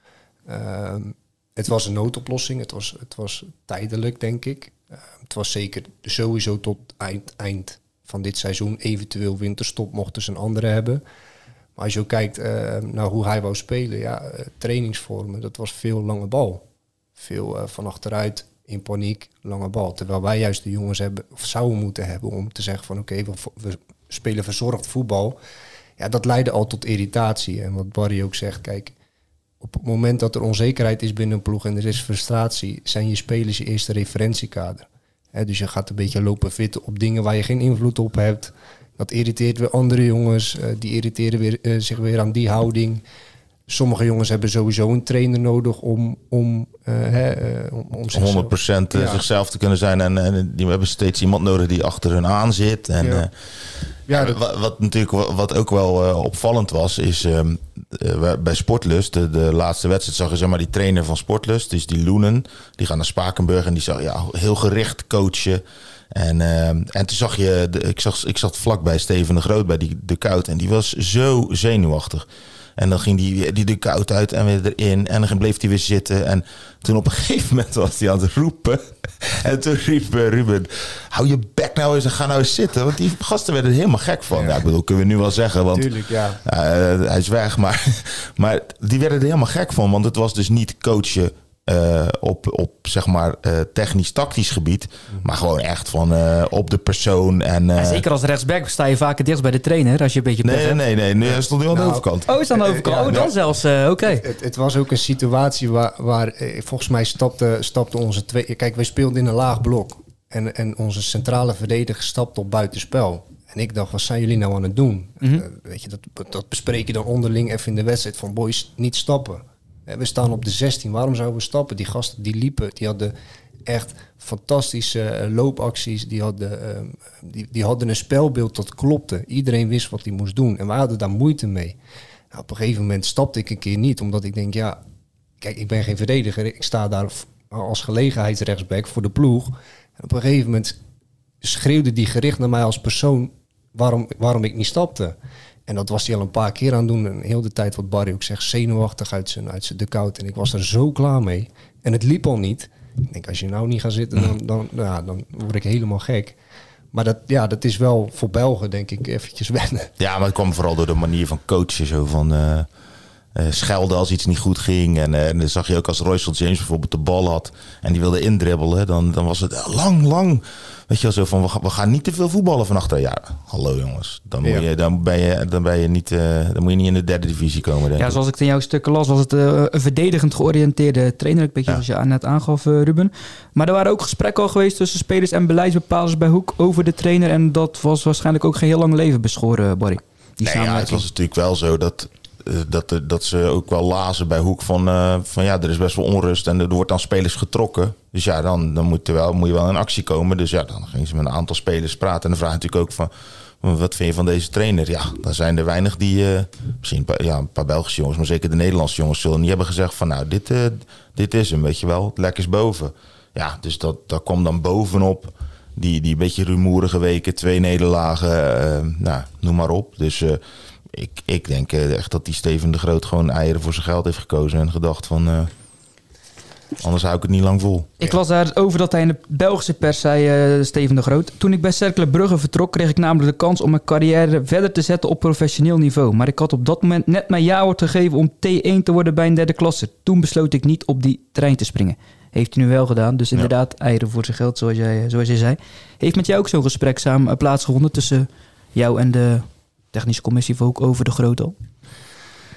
Ehm, het was een noodoplossing, het was, het was tijdelijk, denk ik. Ehm, het was zeker sowieso tot eind, eind van dit seizoen. Eventueel winterstop mochten ze een andere hebben. Maar als je ook kijkt eh, naar hoe hij wou spelen, ja, eh, trainingsvormen, dat was veel lange bal. Veel eh, van achteruit, in paniek, lange bal. Terwijl wij juist de jongens hebben, of zouden moeten hebben om te zeggen van oké, we, spelen verzorgd voetbal. Ja, dat leidde al tot irritatie. En wat Barry ook zegt, kijk, op het moment dat er onzekerheid is binnen een ploeg en er is frustratie, zijn je spelers je eerste referentiekader. Hè, dus je gaat een beetje lopen vitten op dingen waar je geen invloed op hebt. Dat irriteert weer andere jongens, eh, die irriteren weer, eh, zich weer aan die houding. Sommige jongens hebben sowieso een trainer nodig om, om, eh, hè, om, om zichzelf- 100% eh, Ja. zichzelf te kunnen zijn. En, en die hebben steeds iemand nodig die achter hun aan zit. En, Ja. Eh, Ja, dat- wat, wat natuurlijk wa- wat ook wel eh, opvallend was, is ehm, eh, bij Sportlust, de, de laatste wedstrijd, zag je zeg maar die trainer van Sportlust, dus die Loenen, die gaan naar Spakenburg en die zag ja, heel gericht coachen. En, ehm, en toen zag je, de, ik, zag, ik zat vlakbij Steven de Groot bij die, de koud en die was zo zenuwachtig. En dan ging die, die de koud uit en weer erin. En dan bleef hij weer zitten. En toen op een gegeven moment was hij aan het roepen. En toen riep eh, Ruben, hou je bek nou eens en ga nou eens zitten. Want die gasten werden er helemaal gek van. Ja, ik bedoel, kunnen we nu wel zeggen. Want Tuurlijk, ja. eh, hij is weg. Maar, maar die werden er helemaal gek van. Want het was dus niet coachen eh, op, op zeg maar eh, technisch-tactisch gebied. Maar gewoon echt van eh, op de persoon. En, eh, En zeker als rechtsback sta je vaker dichtst bij de trainer als je een beetje Nee, hebt. nee, nee, nee. Hij stond nu aan de Nou, overkant. Oh, is dan de overkant? Ja, oh, ja. dan zelfs. eh, Oké. Het, het was ook een situatie waar, waar eh, volgens mij stapte, stapte onze twee... Kijk, wij speelden in een laag blok. En, en onze centrale verdediger stapte op buitenspel. En ik dacht, wat zijn jullie nou aan het doen? Mhm. Weet je, dat, dat bespreek je dan onderling even in de wedstrijd. Van boys, niet stappen. Eh, We staan op de 16. Waarom zouden we stappen? Die gasten die liepen, die hadden echt fantastische eh, loopacties. Die hadden, ehm, die, die hadden een spelbeeld dat klopte. Iedereen wist wat hij moest doen. En we hadden daar moeite mee. Nou, op een gegeven moment stapte ik een keer niet. Omdat ik denk, ja, kijk, ik ben geen verdediger. Ik sta daar als gelegenheidsrechtsback voor de ploeg. En op een gegeven moment schreeuwde die gericht naar mij als persoon waarom, waarom ik niet stapte. En dat was hij al een paar keer aan het doen. En heel de tijd wat Barry ook zegt, zenuwachtig uit zijn, uit zijn dugout. En ik was er zo klaar mee. En het liep al niet. Ik denk, als je nou niet gaat zitten, dan, dan, ja, dan word ik helemaal gek. Maar dat, ja, dat is wel voor Belgen, denk ik, eventjes wennen. Ja, maar het kwam vooral door de manier van coachen. Zo van eh, eh, schelden als iets niet goed ging. En, eh, en dan zag je ook als Royce James bijvoorbeeld de bal had. En die wilde indribbelen. Dan, dan was het lang, lang. Weet je wel, zo van we gaan, we gaan niet te veel voetballen van achter. Ja, hallo jongens. Dan, moet Ja. je, dan, ben, je, dan, ben je niet, eh, dan moet je niet in de derde divisie komen. Denk Ja, ik. zoals ik in jouw stukken las, was het een verdedigend georiënteerde trainer. Een beetje Ja. zoals je net aangaf, Ruben. Maar er waren ook gesprekken al geweest tussen spelers en beleidsbepalers bij Hoek over de trainer. En dat was waarschijnlijk ook geen heel lang leven beschoren, Barry. Die Nee, ja, het was natuurlijk wel zo dat, dat, eh, dat ze ook wel lazen bij Hoek van, eh, van ja, er is best wel onrust en er wordt aan spelers getrokken. Dus ja, dan, dan moet, wel, moet je wel in actie komen. Dus ja, dan gingen ze met een aantal spelers praten. En dan vraag je natuurlijk ook van, wat vind je van deze trainer? Ja, dan zijn er weinig die, eh, misschien een paar, ja, een paar Belgische jongens, maar zeker de Nederlandse jongens zullen niet hebben gezegd van, nou, dit, dit is hem, weet je wel, het lek is boven. Ja, dus dat, dat kwam dan bovenop die, die beetje rumoerige weken, twee nederlagen, nou, noem maar op. Dus ik, ik denk eh, echt dat die Steven de Groot gewoon eieren voor zijn geld heeft gekozen en gedacht van, eh, anders hou ik het niet lang vol. Ik las daarover dat hij in de Belgische pers zei, eh, Steven de Groot. Toen ik bij Cercle Brugge vertrok, kreeg ik namelijk de kans om mijn carrière verder te zetten op professioneel niveau. Maar ik had op dat moment net mijn ja-woord gegeven om T1 te worden bij een derde klasse. Toen besloot ik niet op die trein te springen. Heeft hij nu wel gedaan, dus inderdaad eieren voor zijn geld, zoals jij, zoals jij zei. Heeft met jou ook zo'n gesprek samen plaatsgevonden tussen jou en de technische commissie ook over de Groot al?